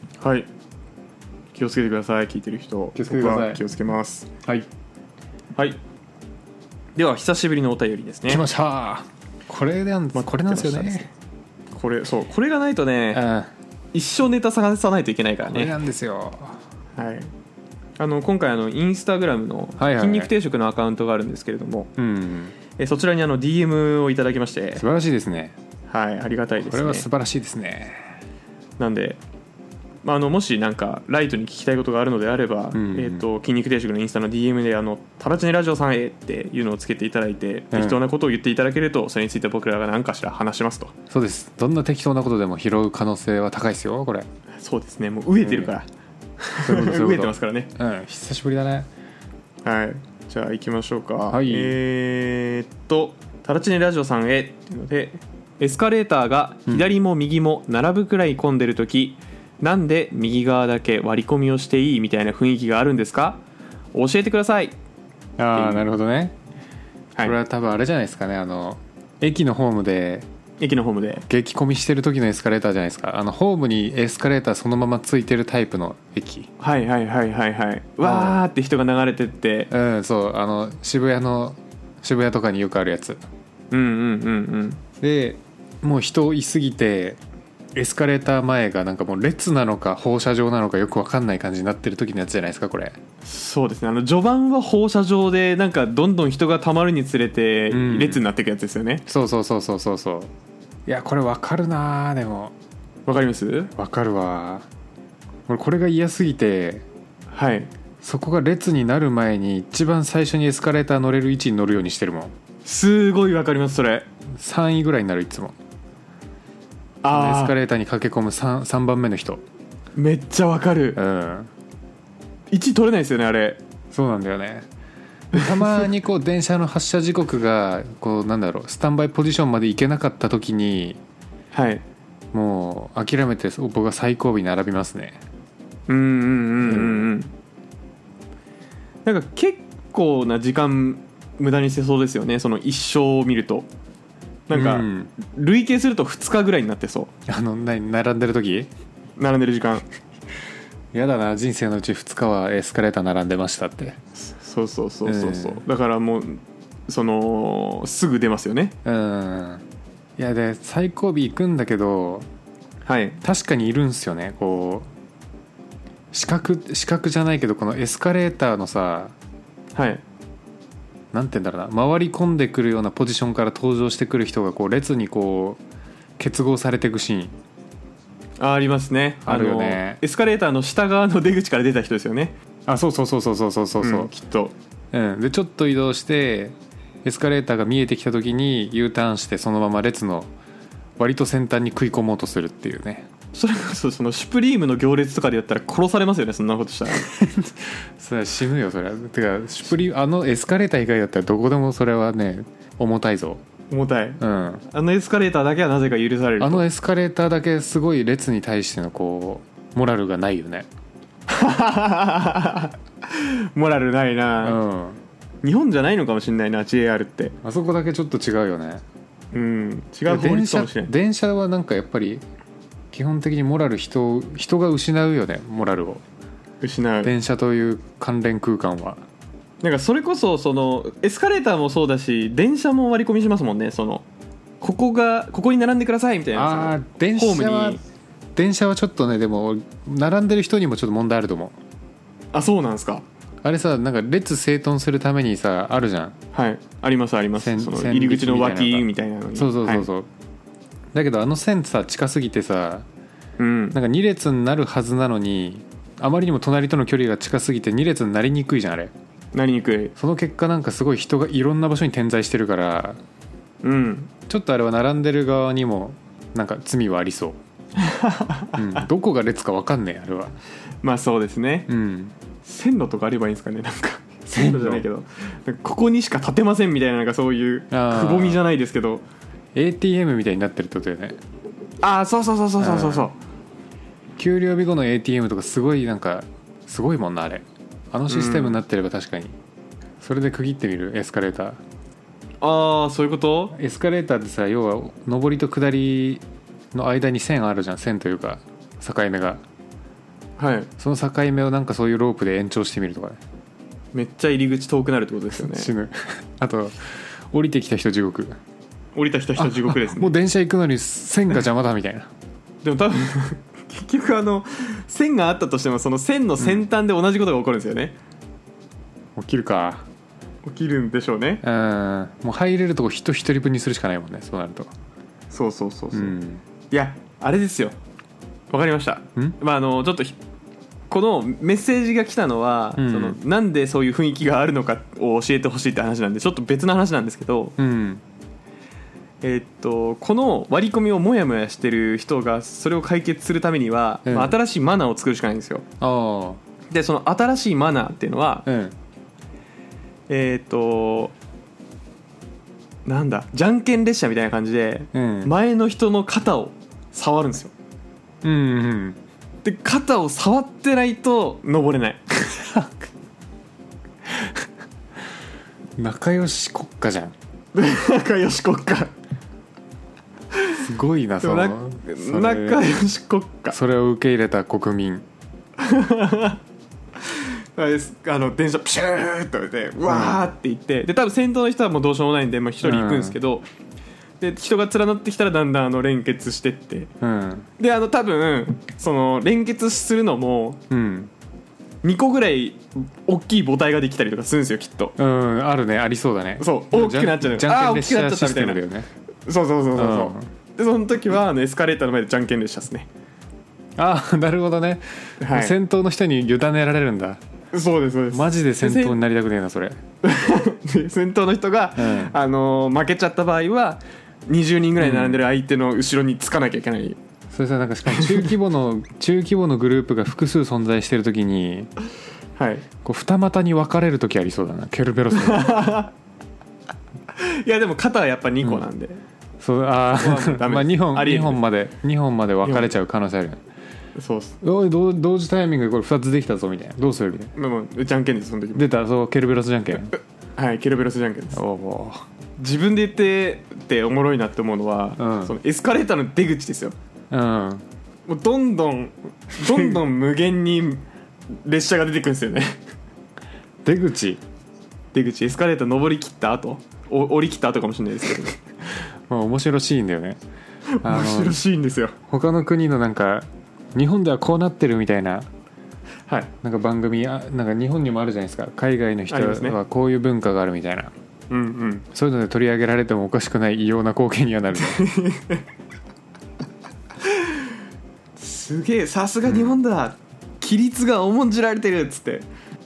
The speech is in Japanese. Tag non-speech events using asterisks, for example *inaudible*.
はい気をつけてください聞いてる人気をつけてください僕は気をつけますはいはいでは久しぶりのお便りですね来ましたこれなん、まあこれなんですよ来ましたねこれそうこれがないとね、うん一生ネタ探さないといけないからこれなね、んですよはい、あの今回あのインスタグラムのはいはいはい筋肉定食のアカウントがあるんですけれども、うんえそちらにあの DM をいただきまして素、晴らしいですねはい、ありがたいでこれはす素ね晴らしいですねなんで、まあ、あのもしなんかライトに聞きたいことがあるのであれば「うんうんえー、と筋肉定食」のインスタの DM で「あのタラチネラジオさんへ」っていうのをつけていただいて、適当なことを言っていただけるとそれについて僕らが何かしら話しますとそうですどんな適当なことでも拾う可能性は高いですよこれそうですねもう飢えてるから、そういうことそう *laughs* 飢いえうてこますからねとうん久しぶりだねはい、じゃあ行きましょうか、はいえーっと「タラチネラジオさんへ」っていうのでエスカレーターが左も右も並ぶくらい混んでる時、なんで右側だけ割り込みをしていいみたいな雰囲気があるんですか教えてください、ああなるほどねはこれい、は多分あれじゃないですかねあの駅のホームで駅のホームで激混みしてる時のエスカレーターじゃないですかあのホームにエスカレーターそのままついてるタイプの駅はいはいはいはいはいわーって人が流れてってうんそうあの渋谷の渋谷とかによくあるやつうんうんうんでもう人いすぎてエスカレーター前がなんかもう列なのか放射状なのかよく分かんない感じになってる時のやつじゃないですかこれそうですねあの序盤は放射状でなんかどんどん人がたまるにつれてうん列になっていくやつですよねそうそうそうそうそうそういやこれ分かるなーでもわかります分かるわ俺これが嫌すぎてはいそこが列になる前に一番最初にエスカレーター乗れる位置に乗るようにしてるもんすごいわかりますそれ3位ぐらいになるいつもエあスカあレーターに駆け込む 3, 3番目の人めっちゃわかるうん1取れないですよねあれそうなんだよねたまにこう電車の発車時刻がこうなんだろうスタンバイポジションまで行けなかった時にはいもう諦めて僕が最後尾に並びますねうんうんうんうんうんなんか結構な時間無駄にしてそうですよねその一生を見るとなんか、う累計すると2日ぐらいになってそあの何並んでる時う並んでる時間やだな人生のうち2日はエスカレーター並んでましたってそうそうそうそうそう、えだからもうそのすぐ出ますよねうんいやで最後尾行くんだけどはい確かにいるんすよねこう四角四角じゃないけどこのエスカレーターのさはいなんて言うんだろうな回り込んでくるようなポジションから登場してくる人がこう列にこう結合されていくシーンあありますねあるよねのエスカレーターの下側の出口から出た人ですよねあそうそうそうそうそうそうそううんきっとうんでちょっと移動してエスカレーターが見えてきた時に U ターンしてそのまま列の割と先端に食い込もうとするっていうねそれこそそのシュプリームの行列とかでやったら殺されますよねそんなこと *laughs* したらそれは死ぬよそれはてかシュプリあのエスカレーター以外だったらどこでもそれはね重たいぞ重たいうんあのエスカレーターだけはなぜか許されるとあのエスカレーターだけすごい列に対してのこうモラルがないよね *laughs* モラルないうな、ん日本じゃないのかもしれないな JR ってあそこだけちょっと違うよねうん違う法電律か車もしれない電車はなんかやっぱり基本的にモラル人を人が失うよねモラルを失う電車という関連空間はなんかそれこそそのエスカレーターもそうだし電車も割り込みしますもんねそのここがここに並んでくださいみたいなあやあ電車ホームはに電車はちょっとねでも並んでる人にもちょっと問題あると思うつあそうなんですかあれさなんか列整頓するためにさあるじゃんはいありますあります線その線入り口の脇引きみたいなのにそうそうそうはいそう、だけどあの線さ近すぎてさうんなんか2列になるはずなのにあまりにも隣との距離が近すぎて2列になりにくいじゃんあれなりにくいその結果なんかすごい人がいろんな場所に点在してるからうんちょっとあれは並んでる側にもなんか罪はあ *laughs* りそう、うん、どこが列か分かんねえあれはまあそうですねうん線路とかあればいいんですかねなんか線路じゃないけどなんかここにしか建てませんみたいななんかそういうくあーぼみじゃないですけど ATM みたいになってるってことだよねああそうそうそうそうそうそうそう給料日後の ATM とかすごいなんかすごいもんなあれあのシステムになってれば確かに、それで区切ってみるエスカレーターああそういうことエスカレーターってさ要は上りと下りの間に線あるじゃん線というか境目がはいその境目をなんかそういうロープで延長してみるとかねめっちゃ入り口遠くなるってことですよね死ぬ *laughs* あと降りてきた人地獄降りた人人地獄ですもねう電車行くのに線が邪魔だみたいなでも多分 *laughs* 結局あの線があったとしてもその線の先端で同じことが起こるんですよね、起きるか起きるんでしょうねうんもう入れるとこ人一人分にするしかないもんねそうなるとそうそうそうそうう、んいやあれですよわかりましたんまああのちょっとひこのメッセージが来たのは、うんそのなんでそういう雰囲気があるのかを教えてほしいって話なんでちょっと別の話なんですけど、うんえーっとこの割り込みをモヤモヤしてる人がそれを解決するためには、うんまあ新しいマナーを作るしかないんですよあでその新しいマナーっていうのはあ、うんえーっとなんだじゃんけん列車みたいな感じで、うん前の人の肩を触るんですようんうんで肩を触ってないと登れない仲良し国家じゃん仲良し国家すごいなでそもなのそれ仲良し国家それを受け入れた国民あれですあの電車ピシューって置いてわーって行ってで多分先頭の人はもうどうしようもないんでまあ一人行くんですけど、で人が連なってきたらだんだんあの連結してってうんであの多分その連結するのもうん2個ぐらい大きい母体ができたりとかするんですよきっとうんあるねありそうだねそう大きくなっちゃうじゃんけん列あー大きくなっ車ちゃったみたシスいテなムだよねそうそうそうそうそううんでその時はあのエスカレーターの前でじゃんけん列車ですねああなるほどね、はい先頭の人に委ねられるんだそうですそうですマジで先頭になりたくねえなそれで *laughs* 先頭の人が、うんあのー負けちゃった場合は20人ぐらい並んでる相手の後ろにつかなきゃいけない、それさなんかしかも中規模の *laughs* 中規模のグループが複数存在してる時にはいこう二股に分かれる時ありそうだなケルベロスのいやでも肩はやっぱ2個なんで、そううあわーダメまあ2本ありえ二ない本まで二本まで分かれちゃう可能性あるよねそうっすおい同同時タイミングでこれ2つできたぞみたいなどうするみたいなまあまあじゃんけんですその時も出たそうケルベロスじゃんけんはいケルベロスじゃんけんですおお自分で言ってっておもろいなって思うのは、うんそのエスカレーターの出口ですようんもうどんどんどん *laughs* どん無限に列車が出てくるんですよね出口出口エスカレーター登り切った後お降り切った後かもしれないですけどまあ面白シーンだよねあの面白しいんですよ他の国のなんか日本ではこうなってるみたいなはいなんか番組あなんか日本にもあるじゃないですか海外の人ありますねはこういう文化があるみたいな、うんうんそういうので取り上げられてもおかしくない異様な光景にはなるねすげえさすが日本だ、規律が重んじられてるっつって